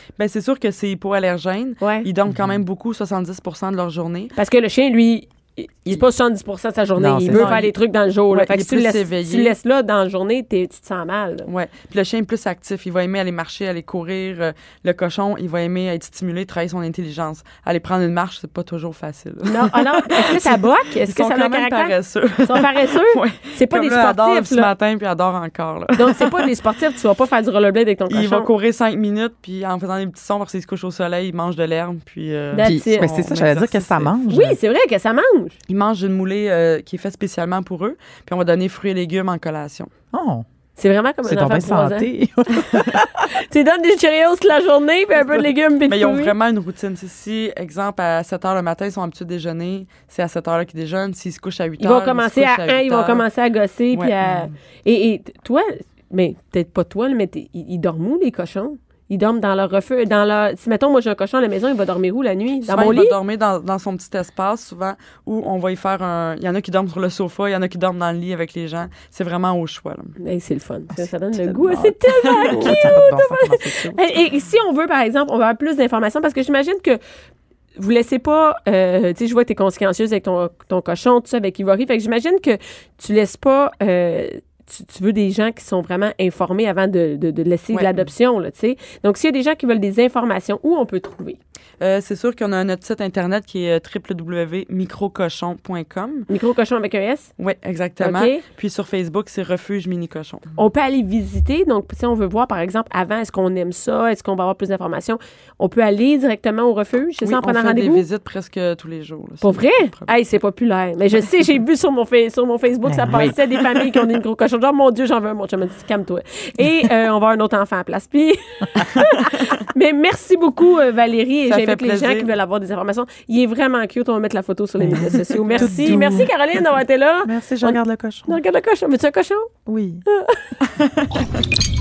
Ben, c'est sûr que c'est hypoallergène. Ouais. Ils dorment quand même beaucoup, 70 de leur journée. Parce que le chien, lui, il- c'est pas 70 de sa journée. Non, il c'est veut ça. faire les trucs dans le jour. là. Ouais, fait il que est si tu, le plus laisses, éveillé. tu le laisses là dans la journée, t'es- tu te sens mal. là. Ouais. Puis le chien est plus actif, il va aimer aller marcher, aller courir. Euh, Le cochon, il va aimer être stimulé, travailler son intelligence. Aller prendre une marche, c'est pas toujours facile. Non, ah non, est-ce que ça boque? Est-ce Ils que sont ça a quand un même caractère? paresseux. Ils sont paresseux? Ouais. C'est pas Comme des là, adore sportifs. ce Là. matin puis adore encore. Là. Donc, c'est pas des sportifs. Tu vas pas faire du rollerblade avec ton Il va cochon. courir cinq minutes, puis en faisant des petits sons parce qu'il se couche au soleil, il mange de l'herbe, puis euh, That's Puis- it. ben, c'est ça, On j'allais dire que exercice, ça c'est- mange. Oui, c'est vrai que ça mange. il mange une moulée euh, qui est faite spécialement pour eux, puis on va donner fruits et légumes en collation. Oh, C'est vraiment comme c'est un donc enfant bien de trois ans. santé. Tu lui donnes des Cheerios toute la journée, puis un peu de légumes, puis de Mais ils ont fruits. vraiment une routine. C'est si, exemple, à 7 h le matin, ils sont habitués de déjeuner, c'est à 7 h qu'ils déjeunent. S'ils se couchent à 8 h, Ils vont commencer à un, ils vont commencer à gosser, puis Ouais. Mm. à... Et, et t- toi, mais peut-être pas toi, là, mais t'es- ils ils dorment où, les cochons? Ils dorment dans leur refuge, dans leur... Si, mettons, moi, j'ai un cochon à la maison, il va dormir où la nuit? Dans souvent, mon il lit? va dormir dans, dans son petit espace, souvent, où on va y faire un. Il y en a qui dorment sur le sofa, il y en a qui dorment dans le lit avec les gens. C'est vraiment au choix. là. Hey, c'est le fun. Ça, ça donne le tellement goût. C'est tellement Ça n'a pas de bon sens, comment c'est cute. Et, et- et si on veut, par exemple, on va avoir plus d'informations parce que j'imagine que vous laissez pas, euh, tu sais, je vois que tu es consciencieuse avec ton, ton cochon, tout ça, avec Ivory. Fait que j'imagine que tu laisses pas euh, tu, tu veux des gens qui sont vraiment informés avant de, de, de laisser de l'adoption, là, tu sais. Donc, s'il y a des gens qui veulent des informations, où on peut trouver? Euh, c'est sûr qu'on a notre site internet qui est euh, www.microcochon.com. Micro-cochon avec un S? Oui, exactement. OK. Puis sur Facebook, c'est Refuge Mini Cochon. On peut aller visiter. Donc, si on veut voir, par exemple, avant, est-ce qu'on aime ça? Est-ce qu'on va avoir plus d'informations? On peut aller directement au refuge, c'est Oui, ça, en on prenant fait des rendez-vous? visites presque tous les jours. là. Pour C'est vrai? pas de problème. Hey, c'est populaire. Mais je sais, j'ai vu sur mon, fa- sur mon Facebook, ça Ben passait des familles qui ont des micro-cochons. Genre, mon Dieu, j'en veux un, mon chum. Elle dit, calme-toi. Et euh, on va avoir un autre enfant à la place. Puis... Mais merci beaucoup, euh, Valérie. Et Ça j'invite fait les gens plaisir. qui veulent avoir des informations. Il est vraiment cute. On va mettre la photo sur les médias sociaux. Merci. doux. Merci, Caroline, d'avoir été là. Merci, je On- regarde le cochon. Non, regarde le cochon. Mais tu un cochon? Oui.